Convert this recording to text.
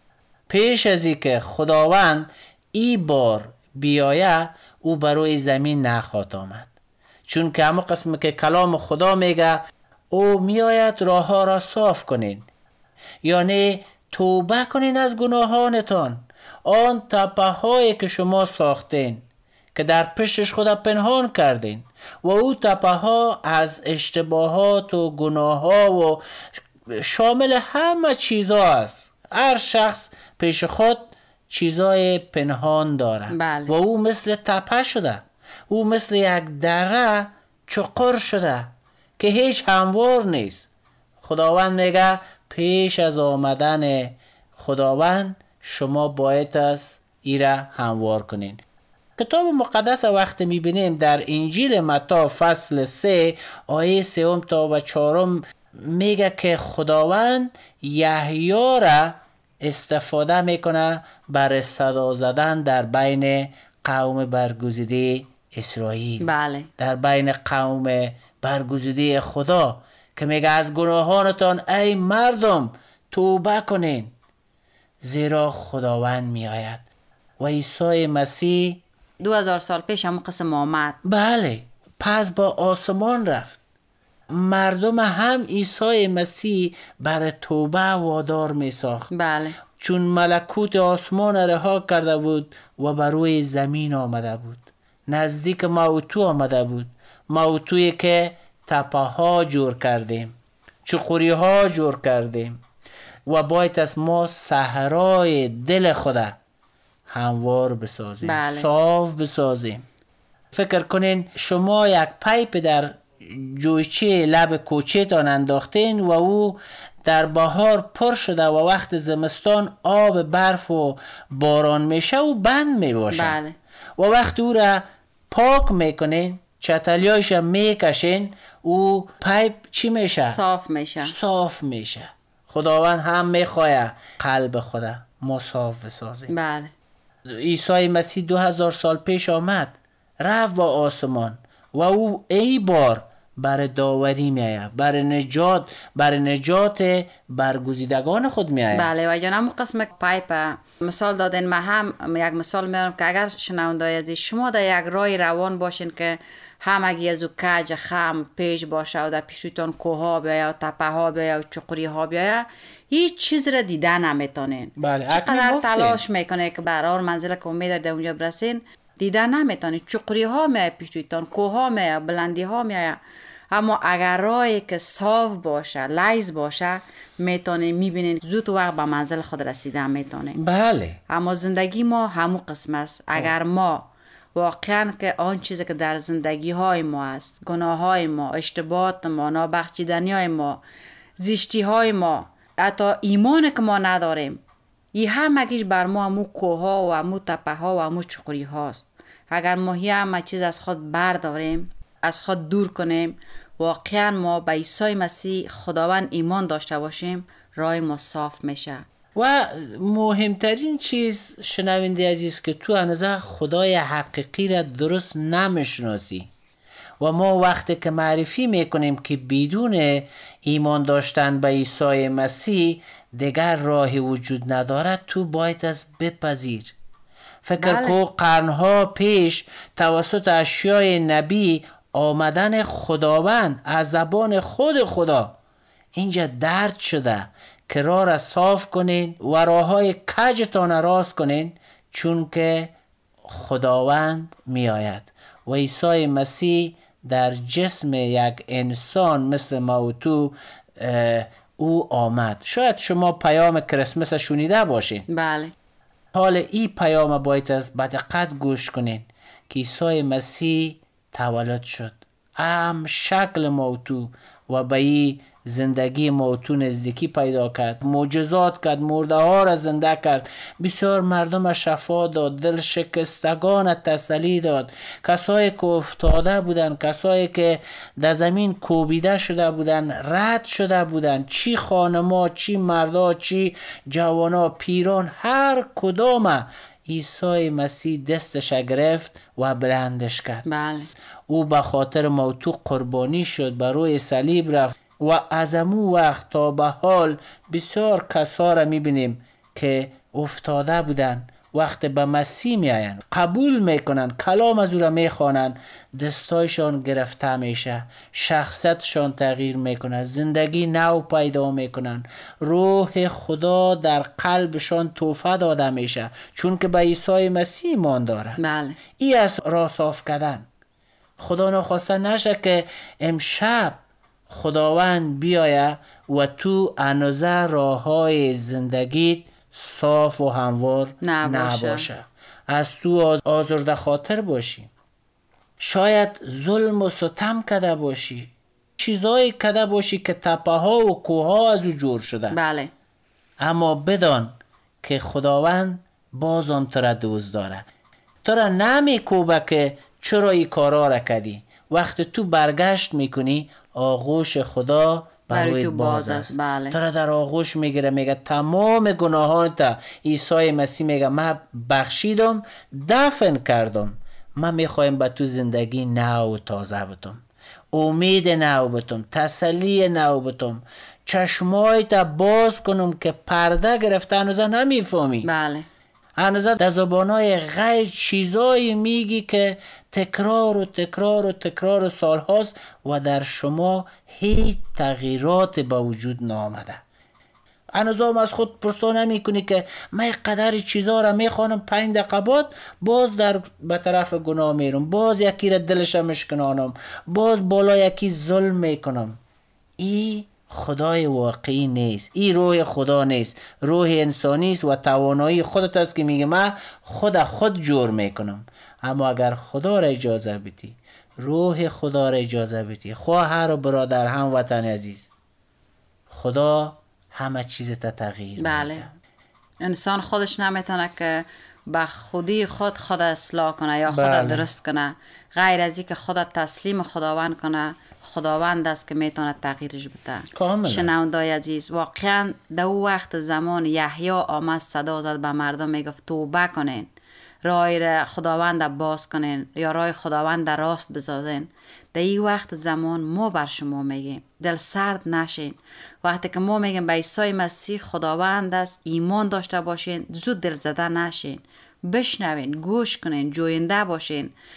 پیش از ای که خداوند ای بار بیایه او بروی زمین نخواد آمد. چون که همه قسم که کلام خدا میگه او میآید راه ها را صاف کنین. یعنی توبه کنین از گناهانتان. آن تپه هایی که شما ساختین که در پشتش خدا پنهان کردین و او تپه ها از اشتباهات و گناه ها و شامل همه چیزا است. هر شخص پیش خود چیزای پنهان داره. بله. و او مثل تپه شده. او مثل یک دره چقر شده که هیچ هموار نیست. خداوند میگه پیش از آمدن خداوند شما باید از ایره هموار کنین. کتاب مقدس وقت می‌بینیم در انجیل متا فصل 3 آیه سوم تا و چهارم میگه که خداوند یحیی را استفاده می‌کنه بر صدا زدن در بین قوم برگزیده اسرائیل. بله. در بین قوم برگزیده خدا که میگه از گناهانتان ای مردم توبه کنین زیرا خداوند میآید. و عیسی مسیح دو هزار سال پیش همون قسم آمد. بله پس با آسمان رفت. مردم هم عیسی مسیح بر توبه وادار می ساخت بله. چون ملکوت آسمان رها کرده بود و بر روی زمین آمده بود. نزدیک موتو آمده بود. موتوی که تپه ها جور کردیم. چخوری ها جور کردیم. و باید از ما صحرای دل خدا هموار بسازیم. بله. صاف بسازیم. فکر کنین شما یک پایپ در جویچه لب کوچهتان انداختین و او در بهار پر شده و وقت زمستان آب برف و باران میشه و بند می‌باشه بله. و وقت او را پاک می‌کنین چتلیایش را می‌کشین او پایپ چی میشه؟ صاف میشه. صاف میشه. خداوند هم می‌خواه قلب خدا ما صاف بسازیم بله. عیسی مسیح دو هزار سال پیش آمد رفت با آسمان و او ای بار بر داوری می آید بر نجات بر نجات برگزیدگان خود می آید بله و جناب قسم پایپ مثال دادن ما هم یک مثال میارم که اگر شنونده عزیز شما در یک راه روان باشین که همگی از او کج خم پیش باشه و در پیشتون کوها بیاید و تپه ها بیاید و چقری ها بیاید هیچ چیز را دیده نمی‌تونین. بله، چقدر. تلاش می‌کنه که برار منزل که امید در اونجا برسین دیده نمی‌تونین. چقری ها میاید پیشتون کوها میاید بلندی ها میاید اما اگر راهی که صاف باشه لیز باشه می‌تونین می‌بینین زود وقت به منزل خود رسیدن می‌تونین بله. اما زندگی ما همون قسم است. اگر ما واقعا که آن چیزی که در زندگی های ما است گناه های ما اشتباهات ما نابخشیدنی های ما زیشتی های ما حتی ایمان که ما نداریم این همگیش بر ما همو کوها و همو تپه ها و همو چقری هاست اگر ما همه چیز از خود برداریم از خود دور کنیم. واقعا ما به عیسی مسیح خداوند ایمان داشته باشیم راه ما صاف میشه. و مهمترین چیز شنونده عزیز که تو هنوزه خدای حقیقی را درست نمی‌شناسی و ما وقتی که معرفی می‌کنیم که بدون ایمان داشتن به عیسی مسیح دیگر راهی وجود ندارد تو باید از بپذیر. فکر بله. کو قرنها پیش توسط اشیای نبی آمدن خداوند از زبان خود خدا. اینجا درد شده که راه را صاف کنین و راه های کجتان را راست کنین چون که خداوند می آید و عیسی مسیح در جسم یک انسان مثل ما و تو او آمد. شاید شما پیام کریسمس شنیده باشین. بله. حال این پیام باید از بدقت گوش کنین که عیسی مسیح تولد شد. ام شکل موتو و به این زندگی موتو نزدیکی پیدا کرد. معجزات کرد مرده ها را زنده کرد. بسیار مردم شفا داد دل شکستگان تسلی داد. کسایی که افتاده بودند کسایی که در زمین کوبیده شده بودند رد شده بودند. چی خانما چی مردا چی جوانا پیران هر کدام عیسی مسیح دستش گرفت و بلندش کرد. بله. او به خاطر ما و تو قربانی شد بر روی صلیب رفت و از امو وقت تا به حال بسیار کسا را می‌بینیم که افتاده بودن وقت به مسیح میآیند. قبول می‌کنن کلام از او را می‌خوانند. دستایشان گرفته میشه. شخصیتشان تغییر می‌کنه. زندگی نو پیدا می‌کنن. روح خدا در قلبشان توفه داده میشه. چون که به عیسی مسیح ایمان دارن. بله. ای از را صاف کردن. خدا نخواسته نشه که امشب خداوند بیایه و تو انوزه راه های زندگیت صاف و هموار نباشه. نباشه. از تو آز- آزرده خاطر باشی. شاید ظلم و ستم کده باشی. چیزایی کده باشی که تپه ها و کوه ها از او جور شده. بله. اما بدان که خداوند بازم تو را دوست داره. تو را نمیکوبه که چرا این کارا را کردی. وقتی تو برگشت می‌کنی آغوش خدا برای تو باز است. است، بله. تو را در آغوش می‌گیره میگه تمام گناهان تا عیسی مسیح میگه من بخشیدم دفن کردم. من می‌خوایم به تو زندگی نو و تازه بتم امید نو بتم تسلی نو بتم چشمای تا باز کنم که پرده گرفته هنوز نمی‌فهمی. بله. هنوز در زبانهای غیر چیزایی میگی که تکرار و تکرار و تکرار سال هاست و در شما هیچ تغییرات به وجود نامده هنوز هم از خود پرسا نمی کنی که من قدر چیزا را می‌خوانم پنج دقیقه بعد باز در به طرف گناه میرم باز یکی را دلش مشکنانم باز بالا یکی ظلم می‌کنم. ای خدای واقعی نیست. ای روح خدا نیست. روح انسانی است و توانایی خودت است که میگه من خود خود جور می‌کنم. اما اگر خدا را اجازه بدی روح خدا را اجازه بدی خواهر و برادر هم وطن عزیز خدا همه چیز تا تغییر بله. میده. انسان خودش نمی‌تونه که به خودی خود خود اصلاح کنه یا خود بله. درست کنه غیر از که خود تسلیم خداوند کنه خداوند است که می‌تونه تغییرش بده. شنوندای عزیز واقعا در او وقت زمان یحیی آمد صدا زد به مردم می‌گفت توبه کنین راه را خداوند باز کنین یا راه خداوند را راست بسازین در این وقت زمان ما بر شما میگیم. دل سرد نشین. وقتی که ما میگیم به عیسی مسیح خداوند است ایمان داشته باشین زود دل زده نشین. بشنوین گوش کنین جوینده باشین.